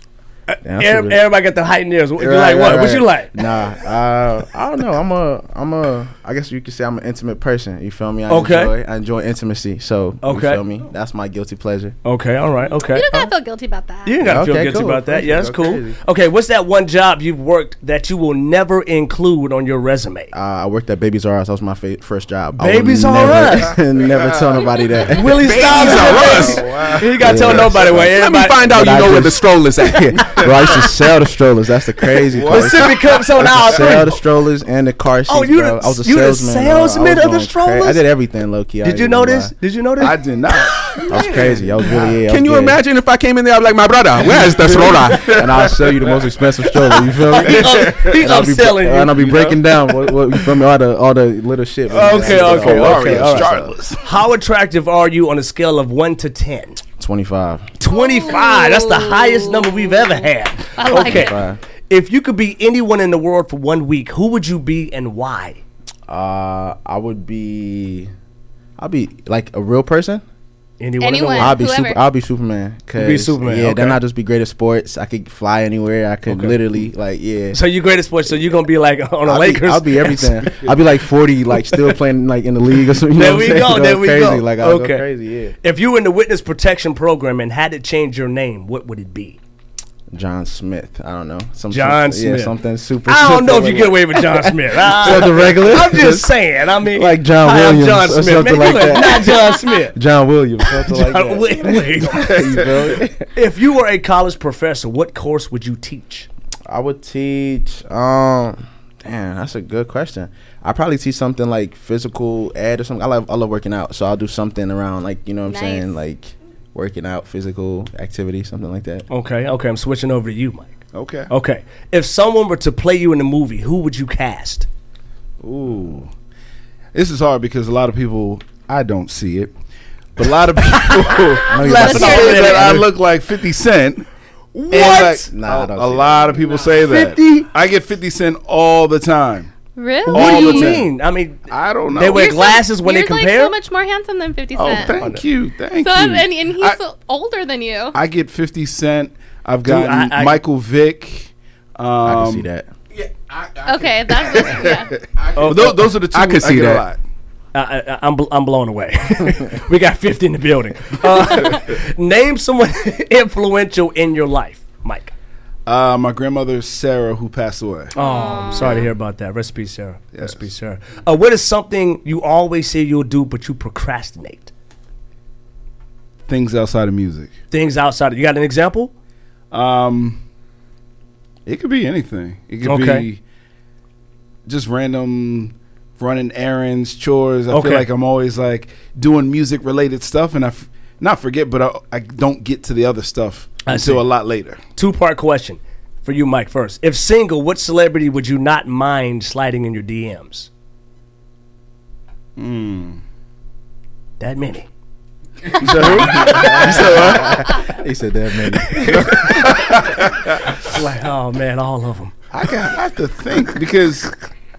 Uh, damn, that's a Every- really- Everybody got the heightened ears. What, you Right, like right, what? What right. you like? Nah. Uh, I don't know. I'm a. I'm a. I guess you could say I'm an intimate person. You feel me? I Okay. Enjoy, I enjoy intimacy. So. Okay. You feel me? That's my guilty pleasure. Okay, all right, okay. You don't gotta feel guilty about that. You ain't gotta feel Okay, guilty cool. about that. Perfect. Yeah, that's Go cool. crazy. Okay, what's that one job you've worked that you will never include on your resume? Uh, I worked at Babies R Us. That was my fa- first job. Babies R Us? Us. never tell nobody that. Willie Styles Babies and Us. You ain't gotta tell nobody. Where Let me everybody- find out But you I know where the just- strollers at. Bro, I used to sell the strollers. That's the crazy part. Mississippi Cups on I aisle used to sell the three. strollers and the car seats. Oh, you bro. the- I was a you the salesman. bro. I was salesman of the going cra- I strollers? did everything low key. I Did ain't you even notice? lie. Did you notice? I did not. I was crazy. I was really. Yeah, I Can was you gay. imagine if I came in there? I'm like, my brother, where is the stroller? And I'll sell you the most expensive stroller. You feel me? He up- he And I'll be, upselling you. and I'll be you breaking down what, what you feel me all the all the little shit. know? Okay, Yeah. Oh, okay, okay. Ferrari, all right. Charles. How attractive are you on a scale of one to ten? twenty five. 25. That's the highest number we've ever had. I like okay. it. If you could be anyone in the world for one week, who would you be and why? Uh, I would be, I'll be like a real person. Anyone, Anyone. in the world. I'll be whoever. super, I'll be Superman. Cause, be Superman, Yeah, then okay. I'll just be great at sports. I could fly anywhere. I could literally like yeah. So you're great at sports, so you're going to be like on the I'll Lakers. Be, I'll be everything. I'll be like forty, like still playing like in the league or something. you There know what I'm we saying? go, Going there we crazy. go. Like I'll Okay. go crazy. Yeah. if you were in the witness protection program and had to change your name, what would it be? John Smith. I don't know. Some, John some- yeah, Smith. something super. I don't know if simple you like get that. away with John Smith. Or the I, regular. I'm just saying. I mean, Like John hi, I'm Williams John or Smith. something Man, you like look that. Not John Smith. John Williams. Something like John that. Williams. You feel me? if you were a college professor, what course would you teach? I would teach. Um, damn, that's a good question. I probably teach something like physical ed or something. I love I love working out, so I'll do something around like you know what I'm Nice. saying, like working out, physical activity, something like that. Okay, okay, I'm switching over to you, Mike. Okay. Okay. If someone were to play you in a movie, who would you cast? Ooh. This is hard because a lot of people I don't see it. But a lot of people Let's say hear it. that I look like 50 Cent. What? What? Nah, I don't a see lot of people say that. 50? I get 50 Cent all the time. Really? What All what do the you time. mean? I mean, I don't know. They wear so- glasses when they you're compare? like so much more handsome than 50 oh, Cent. thank you. Thank so, you. and, and he's I, so older than you. I get 50 Cent. I've gotten I- I- Michael Vick. Um, I can see that. okay, that's yeah. Oh, Well, tho- those are the two I could see get a that. lot. I, I, I'm, bl- I'm blown away. we got 50 in the building. Uh, name someone influential in your life, Mike. Uh, my grandmother Sarah, who passed away. Oh, I'm sorry to hear about that. Rest in peace, Sarah. Rest in Yes. peace, Sarah. Uh, what is something you always say you'll do, but you procrastinate? Things outside of music. Things outside. You got an example? Um, it could be anything. It could Okay. be just random running errands, chores. I Okay. feel like I'm always like doing music related stuff, and I f- not forget, but I, I don't get to the other stuff I until see. a lot later. Two part question for you, Mike. First, if single, what celebrity would you not mind sliding in your DMs? Hmm. That many. He said that man. Like, oh man, all of them. I got I have to think because